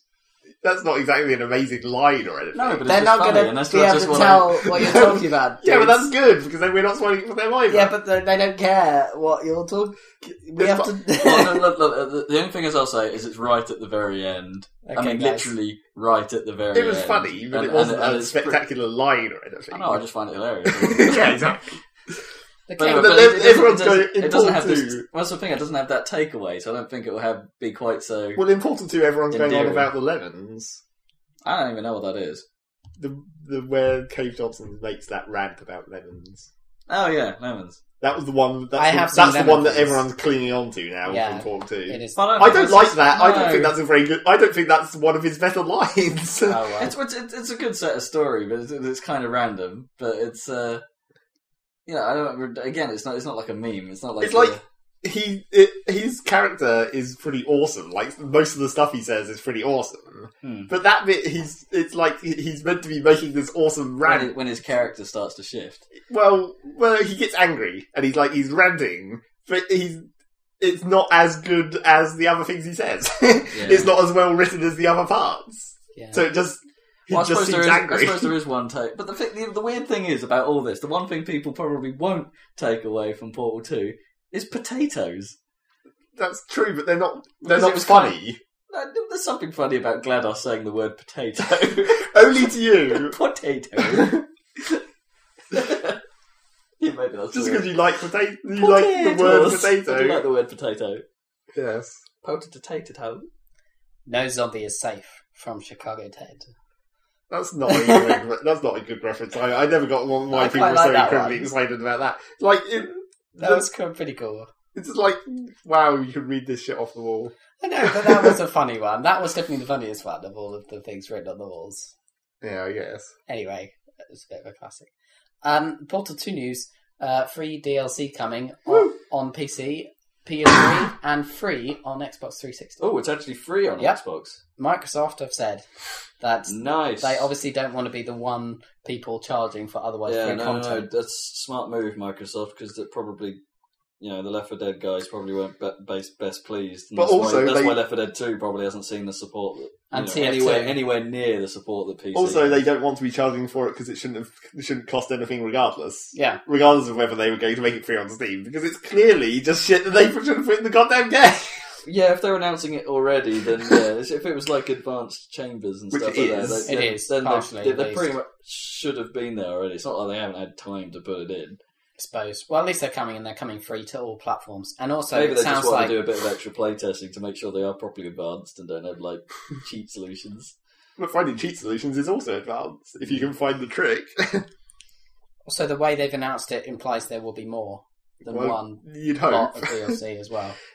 that's not exactly an amazing line or anything. No, but it's They're just not funny, going and to that's be not able just to what tell I, what you're talking about. yeah, but dudes. that's good because then we're not spoiling for them either. Yeah, but they they don't care what you're talking. We It's have fu- to. Well, no, look, look, the- the only thing is I'll say is it's right at the very end. I mean, guys. literally right at the very. it was end. funny, but And- it wasn't and- and a it's pretty- spectacular line or anything. I know, I just find it hilarious. yeah, exactly. The But, cake- but but then it, doesn't- everyone's it doesn't, going, it doesn't have "Important this. to-" Well, that's the thing. It doesn't have that takeaway, so I don't think it will have be quite so. Well, important to everyone's going on Endearing. about the lemons. I don't even know what that is. The the where Cave Johnson makes that rant about lemons. Oh yeah, lemons. That was the one. That's I the, have seen that's the lemon one that juice. everyone's clinging on to now Yeah, from Talk Two. It is. But I don't think like that's- that. I don't no. think that's a very good. I don't think that's one of his better lines. Oh, well. It's, it's it's it's a good set of story, but it's, it's kind of random. But it's uh, yeah, I don't. Again, it's not it's not like a meme. It's not like It's a- like- he it, his character is pretty awesome. Like most of the stuff he says is pretty awesome. Hmm. But that bit, he's it's like he- he's meant to be making this awesome when, rant. it- when his character starts to shift. Well, well, he gets angry and he's like he's ranting, but he's it's not as good as the other things he says. It's not as well written as the other parts. Yeah. So it just he Well, I, just suppose there seems is, I angry. suppose there is one take, but the, thi- the the weird thing is about all this. The one thing people probably won't take away from Portal Two is potatoes. That's true, but they're not they're Because it not was funny. Uh, There's something funny about GLaDOS saying the word potato. Only to you. potato. yeah, maybe that's Just the because word. you like potato, you like the word Potatoes. I do potato. like the word potato. Yes. Potato. No zombie is safe from Chicago Ted. That's not a good, that's not a good reference. I, I never got one why I quite people were like so that incredibly one. excited about that. Like it, That was co- pretty cool. it's just like wow, you can read this shit off the wall. I know, but that was a funny one. That was definitely the funniest one of all of the things written on the walls. Yeah, I guess. Anyway, it's a bit of a classic. Um, Portal 2 news, uh, free DLC coming on, on PC, PS3, and free on Xbox 360. Oh, it's actually free on Yep. Xbox. Microsoft have said that Nice. they obviously don't want to be the one people charging for otherwise yeah, free no, no, no, content. that's a smart move, Microsoft, because that probably, you know, the Left 4 Dead guys probably weren't be- best, best pleased. And But that's also why, that's they- why Left 4 Dead 2 probably hasn't seen the support that, you And know, TF2. anywhere anywhere near the support that PC. Also, they has. don't want to be charging for it because it shouldn't have, it shouldn't cost anything, regardless. Yeah, Regardless of whether they were going to make it free on Steam, because it's clearly just shit that they should have put in the goddamn game, yeah, if they're announcing it already, then yeah, it's- if it was like Advanced Chambers and Which stuff it like is. that, It then, is, then partially, they, at they pretty least. much should have been there already. It's not like they haven't had time to put it in. I suppose. Well, at least they're coming and they're coming free to all platforms. And also, Maybe it they just sounds want like to do a bit of extra playtesting to make sure they are properly advanced and don't have like cheat solutions. but finding cheat solutions is also advanced if you can find the trick. also the way they've announced it implies there will be more than Well, one You'd lot hope, of DLC as well.